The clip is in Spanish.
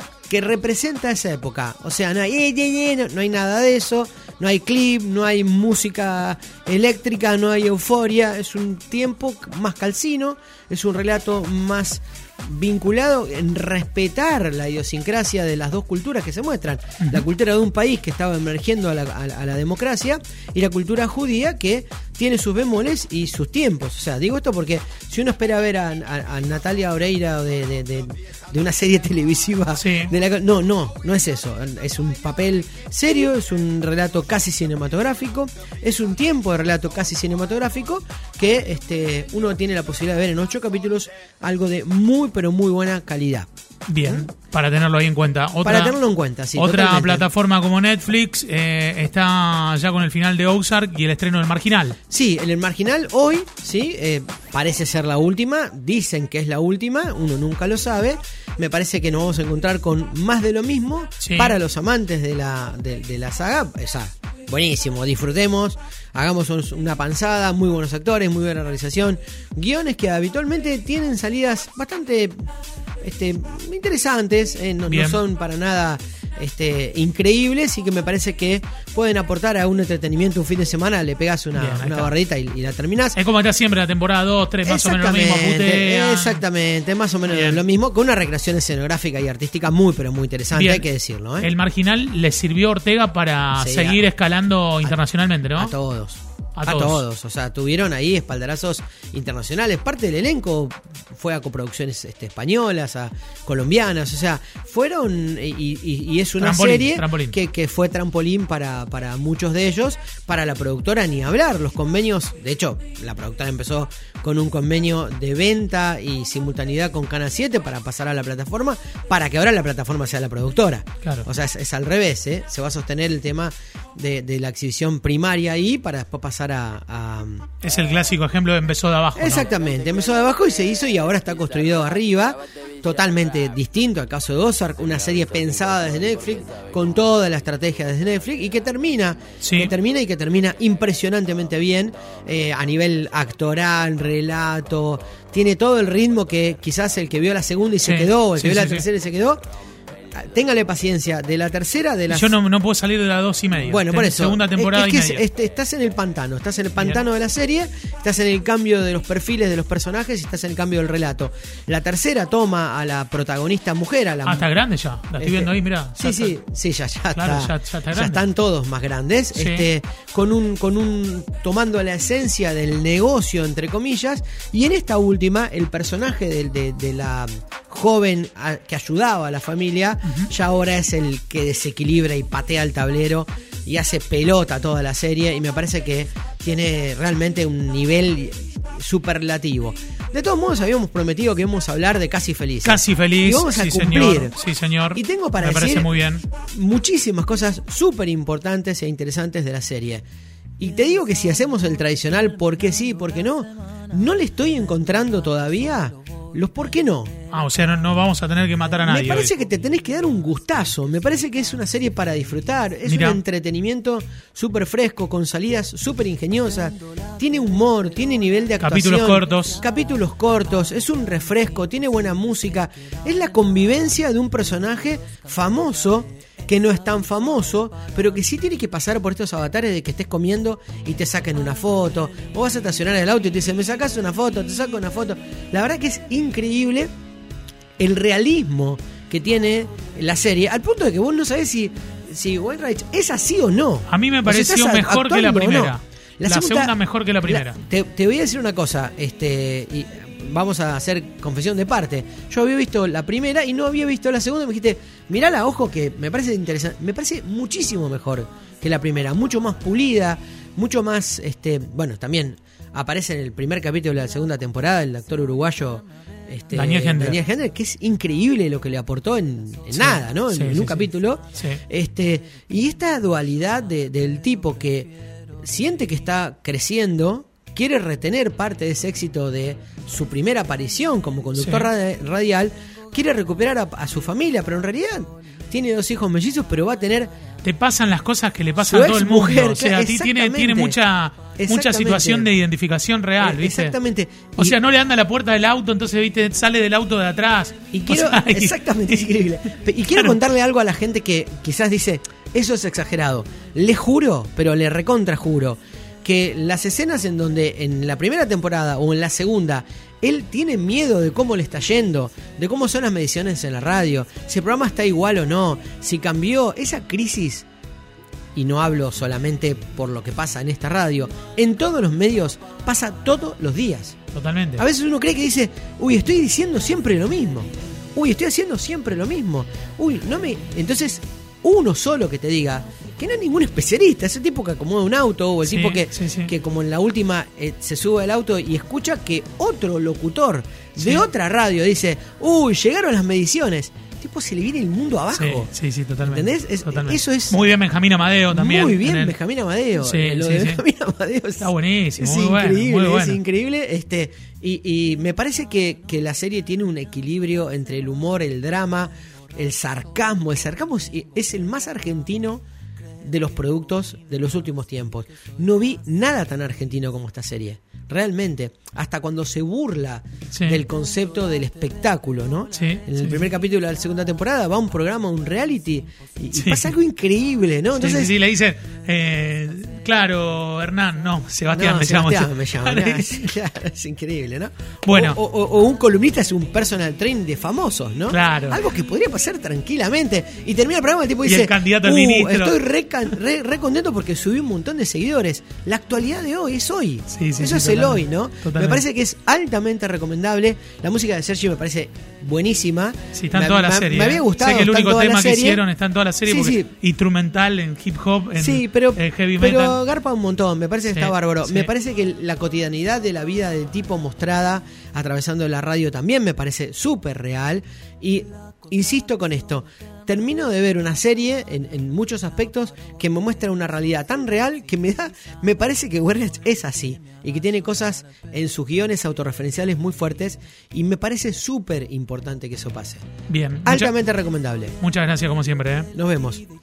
que representa esa época. O sea, no hay, eh, eh, eh, no, no hay nada de eso, no hay clip, no hay música eléctrica, no hay euforia. Es un tiempo más calcino, es un relato más vinculado en respetar la idiosincrasia de las dos culturas que se muestran. La cultura de un país que estaba emergiendo a la, a la- a la democracia y la cultura judía que tiene sus bemoles y sus tiempos. O sea, digo esto porque si uno espera ver a, a- a Natalia Oreira de- de- de- de una serie televisiva Sí. de la- no, no, no es eso. Es un papel serio, es un relato casi cinematográfico, es un tiempo de relato casi cinematográfico que este, uno tiene la posibilidad de ver en ocho capítulos algo de muy, pero muy buena calidad. Bien, para tenerlo ahí en cuenta. Otra, ¿Eh? Para tenerlo en cuenta, sí, Otra totalmente. plataforma como Netflix eh, está ya con el final de Ozark y el estreno del Marginal. Sí, en el marginal hoy, sí, eh, parece ser la última, dicen que es la última, uno nunca lo sabe. Me parece que nos vamos a encontrar con más de lo mismo Sí. para los amantes de la, de, de la saga. O sea, buenísimo, disfrutemos, hagamos un- una panzada, muy buenos actores, muy buena realización, guiones que habitualmente tienen salidas bastante este, interesantes, eh, no, no Bien. son para nada este, increíbles y que me parece que pueden aportar a un entretenimiento un fin de semana, le pegas una, Bien, ahí una está. barrita y, y la terminás. Es como está siempre la temporada 2, 3, más o menos lo mismo. putea. exactamente, más o menos Bien. lo mismo, con una recreación escenográfica y artística muy, pero muy interesante, Bien. hay que decirlo. ¿eh? El Marginal le sirvió a Ortega para Sí, seguir a- escalando internacionalmente, ¿no? A todos. A A, todos. todos. O sea, tuvieron ahí espaldarazos internacionales. Parte del elenco fue a coproducciones este, españolas, a colombianas. O sea, fueron. Y, y- y es una Trampolín, serie trampolín. Que, que fue trampolín para, para muchos de ellos. Para la productora, ni hablar. Los convenios. De hecho, la productora empezó con un convenio de venta y simultaneidad con Cana 7 para pasar a la plataforma. Para que ahora la plataforma sea la productora. Claro. O sea, es, es al revés, ¿eh? Se va a sostener el tema de, de la exhibición primaria ahí para después pasar a. a- Es el clásico ejemplo de empezó de abajo. ¿no? Exactamente, empezó de abajo y se hizo y ahora está construido arriba. Totalmente distinto al caso de Ozark, una serie pensada desde Netflix, con toda la estrategia desde Netflix y que termina, Sí. que termina y que termina impresionantemente bien eh, a nivel actoral, relato. Tiene todo el ritmo que quizás el que vio la segunda y se Sí, quedó, el sí, que vio la sí, sí. tercera y se quedó. Téngale paciencia, de la tercera, de la Yo no, no puedo salir de las dos y media. Bueno, Ten- por eso. Segunda temporada es que y es- media. este, estás en el pantano, estás en el pantano de la serie, estás en el cambio de los perfiles de los personajes y estás en el cambio del relato. La tercera toma a la protagonista mujer, a la Ah, está grande ya. La estoy este, viendo ahí, mirá. Sí, Ya sí, está. sí, ya, ya, Claro, está, ya- ya está ya grande. están todos más grandes. Sí. Este, con un, con un, tomando la esencia del negocio, entre comillas. Y en esta última, el personaje del- de, de la joven a- que ayudaba a la familia, ya ahora es el que desequilibra y patea el tablero y hace pelota toda la serie. Y me parece que tiene realmente un nivel superlativo. De todos modos, habíamos prometido que íbamos a hablar de Casi Feliz. Casi feliz. Y vamos a sí, cumplir. señor. Sí, señor. Y tengo para Me parece decir- muy bien. muchísimas cosas súper importantes e interesantes de la serie. Y te digo que si hacemos el tradicional, ¿por qué sí, por qué no? No le estoy encontrando todavía los por qué no. Ah, o sea, no, no vamos a tener que matar a nadie. Me parece hoy. que te tenés que dar un gustazo. Me parece que es una serie para disfrutar. Es Mirá. un entretenimiento súper fresco, con salidas súper ingeniosas. Tiene humor, tiene nivel de actuación. Capítulos cortos. Capítulos cortos. Es un refresco, tiene buena música. Es la convivencia de un personaje famoso que no es tan famoso, pero que sí tiene que pasar por estos avatares de que estés comiendo y te saquen una foto, o vas a estacionar el auto y te dicen, me sacas una foto, te saco una foto. La verdad que es increíble el realismo que tiene la serie, al punto de que vos no sabés si, si Wainwright es así o no. A mí me O sea, pareció estás mejor que la actuando o no. primera. La segunda mejor que la primera. te, te voy a decir una cosa, este, y vamos a hacer confesión de parte. Yo había visto la primera y no había visto la segunda. y Me dijiste, mirala, ojo, que me parece interesante, me parece muchísimo mejor que la primera, mucho más pulida, mucho más, este, bueno, también aparece en el primer capítulo de la segunda temporada el actor uruguayo. Este, Daniel Hendler. Daniel Hendler, que es increíble lo que le aportó en, en nada, ¿no? En, sí, en sí, un sí. capítulo. Sí. Este, y esta dualidad de- del tipo que siente que está creciendo, quiere retener parte de ese éxito de su primera aparición como conductor Sí. radi- radial, quiere recuperar a, a su familia, pero en realidad tiene dos hijos mellizos, pero va a tener Te pasan las cosas que le pasan a todo el mundo. exmujer, o sea, a ti tiene, exactamente. tiene mucha, mucha Exactamente. situación de identificación real, Eh, ¿viste? exactamente. O Y- sea, no le anda a la puerta del auto, entonces, ¿viste? Sale del auto de atrás. Y O quiero, sea, y- exactamente, es increíble. Pe- Y quiero Claro. contarle algo a la gente que quizás dice, eso es exagerado. Le juro, pero le recontra juro, que las escenas en donde en la primera temporada o en la segunda, él tiene miedo de cómo le está yendo, de cómo son las mediciones en la radio, si el programa está igual o no, si cambió, esa crisis y no hablo solamente por lo que pasa en esta radio, en todos los medios pasa todos los días. Totalmente. A veces uno cree que dice, uy, estoy diciendo siempre lo mismo. Uy, estoy haciendo siempre lo mismo. Uy, no me. Entonces, uno solo que te diga, que no es ningún especialista, ese tipo que acomoda un auto o el Sí, tipo que, sí, sí. que como en la última eh, se sube al auto y escucha que otro locutor de otra radio dice, uy, llegaron las mediciones. Tipo, se le viene el mundo Sí, abajo. sí, sí, totalmente. ¿Entendés? Es- Totalmente. eso es- Muy bien, Benjamín Amadeo también. Muy bien, en el- Benjamín Amadeo. Sí, Eh, lo sí, de sí. Benjamín Amadeo es- Está buenísimo, Es muy bueno, increíble, muy bueno. es increíble. Este, y, y me parece que, que la serie tiene un equilibrio entre el humor, el drama, el sarcasmo. El sarcasmo es, es el más argentino de los productos de los últimos tiempos. No vi nada tan argentino como esta serie. Realmente, hasta cuando se burla Sí. del concepto del espectáculo, ¿no? Sí, en el sí, primer capítulo de la segunda temporada va un programa, un reality, y, y Sí. pasa algo increíble, ¿no? Sí, Entonces, sí, sí, le dice, eh, claro, Hernán, no, Sebastián No, me llamo. Sebastián me llama, mirá, Claro, es, claro, es increíble, ¿no? Bueno. O, o- o un columnista es un personal train de famosos, ¿no? Claro. Algo que podría pasar tranquilamente. Y termina el programa, el tipo Y dice. el candidato al "Uh, ministro". Estoy re, can- re- re contento porque subí un montón de seguidores. La actualidad de hoy es hoy. Sí, sí, Eso sí, es el hoy, totalmente. ¿no? Me Totalmente. parece que es altamente recomendable. La música de Sergio me parece buenísima. Sí, está en Me- toda la me- serie. Me eh. había gustado. Sé que el está en único toda la tema que serie. hicieron está en toda la serie Sí, porque sí. instrumental en hip hop, en, sí, pero, en heavy pero metal. garpa un montón. Me parece que Sí, está bárbaro. sí. Me parece que la cotidianidad de la vida del tipo mostrada atravesando la radio también me parece súper real. Y insisto con esto. Termino de ver una serie en, en muchos aspectos que me muestra una realidad tan real que me da, me parece que Werner es así y que tiene cosas en sus guiones autorreferenciales muy fuertes y me parece súper importante que eso pase. Bien, mucha- Altamente recomendable. muchas gracias como siempre. eh. Nos vemos.